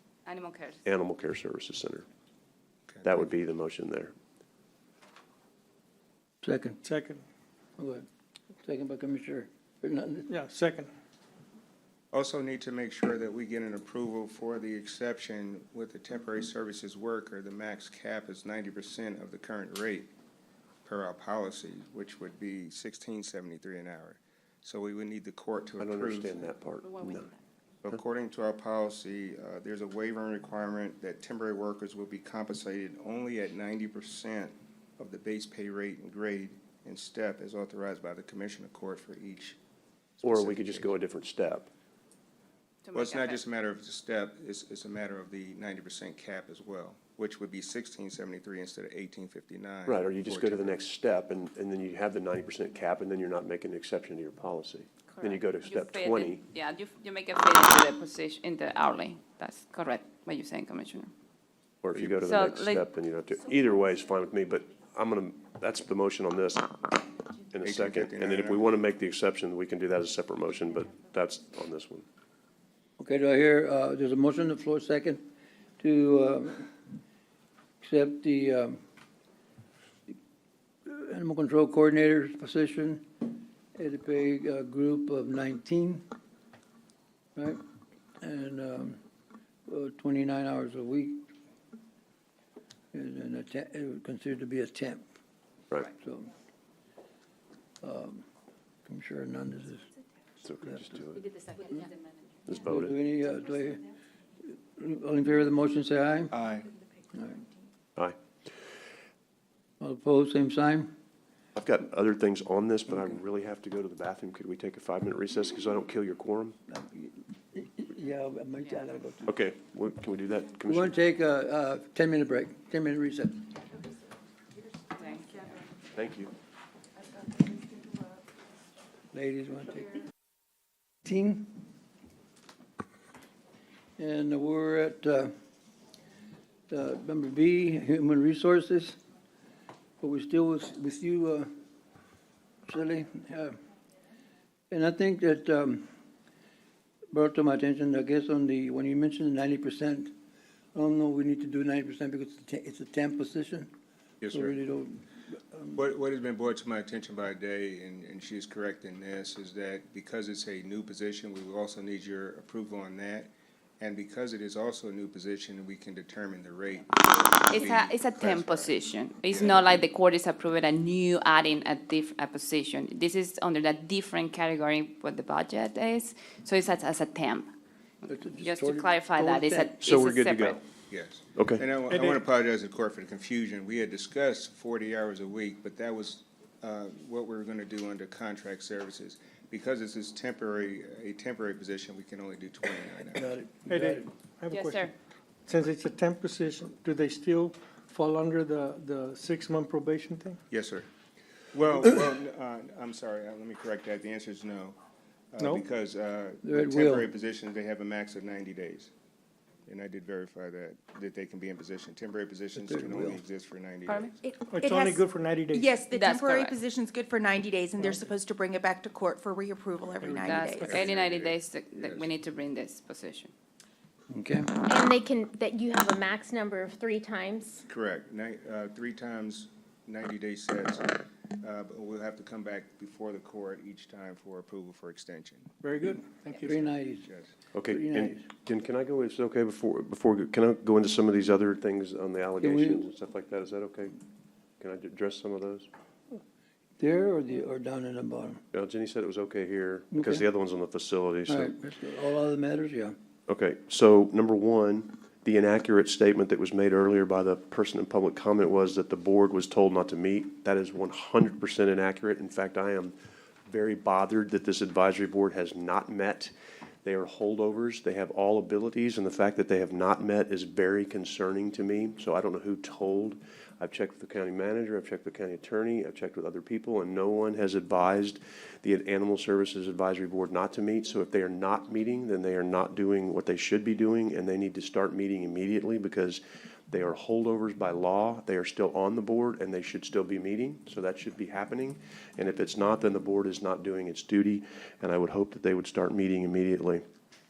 Animal Care. Animal Care Services Center. That would be the motion there. Second, Second, go ahead. Second by Commissioner Hernandez. yeah, second. Also need to make sure that we get an approval for the exception with the temporary services worker. The max cap is ninety percent of the current rate per our policy, which would be sixteen seventy-three an hour. So we would need the court to I don't approve. understand that part. Why we No. need that? According to our policy, uh, there's a waiver and requirement that temporary workers will be compensated only at ninety percent of the base pay rate and grade and step as authorized by the commissioner court for each. Or we could specific just case. go a different step. to Well, it's make not that just a matter of the step, it's, it's a matter of the ninety percent cap as well, which would be sixteen seventy-three instead of eighteen fifty-nine. Right, or you just go to the next step and, and then you have the ninety percent cap and then you're not making an exception to your policy. Then you go to correct. step fit it- twenty. Yeah, you, you make a fit into the position, in the hourly. That's correct, what you're saying, Commissioner. Or if you go to So, the next like- step, then you don't have to. Either way is fine with me, but I'm gonna, that's the motion on this in a second. And then if we 1859. want to make the exception, we can do that as a separate motion, but that's on this one. Okay, do I hear, uh, there's a motion on the floor, second, to, um, accept the, um, animal control coordinator's position at a pay, uh, group of nineteen, right? And, um, uh, twenty-nine hours a week. And, and a temp, it was considered to be a temp, Right, so. Um, Commissioner Hernandez is so we can just do it. did the second amendment. Just vote Do it. any, uh, do I, all in favor of the motion, say aye. Aye. Aye. All opposed, same sign. I've got other things on this, but I really have to go to the bathroom. Could we take a five-minute recess because I don't kill your quorum? Yeah, I might, I gotta go. Okay, well, can we do that, We're gonna Commissioner? take a, a ten-minute break, ten-minute recess. Thank you. Ladies, wanna take? Team? And we're at, uh, uh, number B, Human Resources. But we're still with, with you, uh, Shelley. Uh, And I think that, um, brought to my attention, I guess, on the, when you mentioned ninety percent, I don't know, we need to do ninety percent because it's a te- it's a temp position. Yes, So sir. really don't- What, what has been brought to my attention by Day, and, and she is correct in this, is that because it's a new position, we will also need your approval on that. And because it is also a new position, we can determine the rate. It's a, it's a temp Classified. position. It's not like the court is approving a new adding a diff, a position. This is under that different category what the budget is, so it's as, as a temp. it's a- Just to totally- clarify that, totally it's a, temp. it's So we're a good to go. separate. Yes. Okay. And I, wa- I And it- want to apologize to the court for the confusion. We had discussed forty hours a week, but that was, uh, what we were going to do under contract services. Because this is temporary, a temporary position, we can only do twenty-nine hours. Got it, Hey, got Dave, it. I have a Yes, question. sir. Since it's a temp position, do they still fall under the, the six-month probation thing? Yes, sir. Well, well, n- uh, I'm sorry, uh, let me correct that. The answer is no. Uh, No? Because uh, They're at with will. temporary positions, they have a max of 90 days. And I did verify that, that they can be in position. Temporary positions they're at can only will. exist for 90 days. Pardon me? Oh, It's only good for ninety days? Yes, the That's temporary correct. position's good for 90 days, and they're supposed to bring it back to court for reapproval every 90 That's, days. any ninety days that, that we need to bring this position. Okay. And they can, that you have a max number of three times. Correct. Ni- uh, Three times 90-day sets. Uh, But we'll have to come back before the court each time for approval for extension. Very good, thank you. Three nineties. Yes. Okay, Pretty and nice. can, can I go, is it okay before, before, we go- can I go into some of these other things on the allegations and stuff like that? Is that okay? Can I address some of those? There or the, or down in the bottom? Uh, Jenny said it was okay here, because Okay. the other one's on the facility, All so. right, let's go. all other matters, yeah. Okay, so number one, the inaccurate statement that was made earlier by the person in public comment was that the board was told not to meet. That is one hundred percent inaccurate. In fact, I am very bothered that this advisory board has not met. They are holdovers, they have all abilities, and the fact that they have not met is very concerning to me. So I don't know who told. I've checked with the county manager, I've checked with the county attorney, I've checked with other people, and no one has advised the Animal Services Advisory Board not to meet. So if they are not meeting, then they are not doing what they should be doing, and they need to start meeting immediately because they are holdovers by law. They are still on the board, and they should still be meeting. So that should be happening. And if it's not, then the board is not doing its duty, and I would hope that they would start meeting immediately.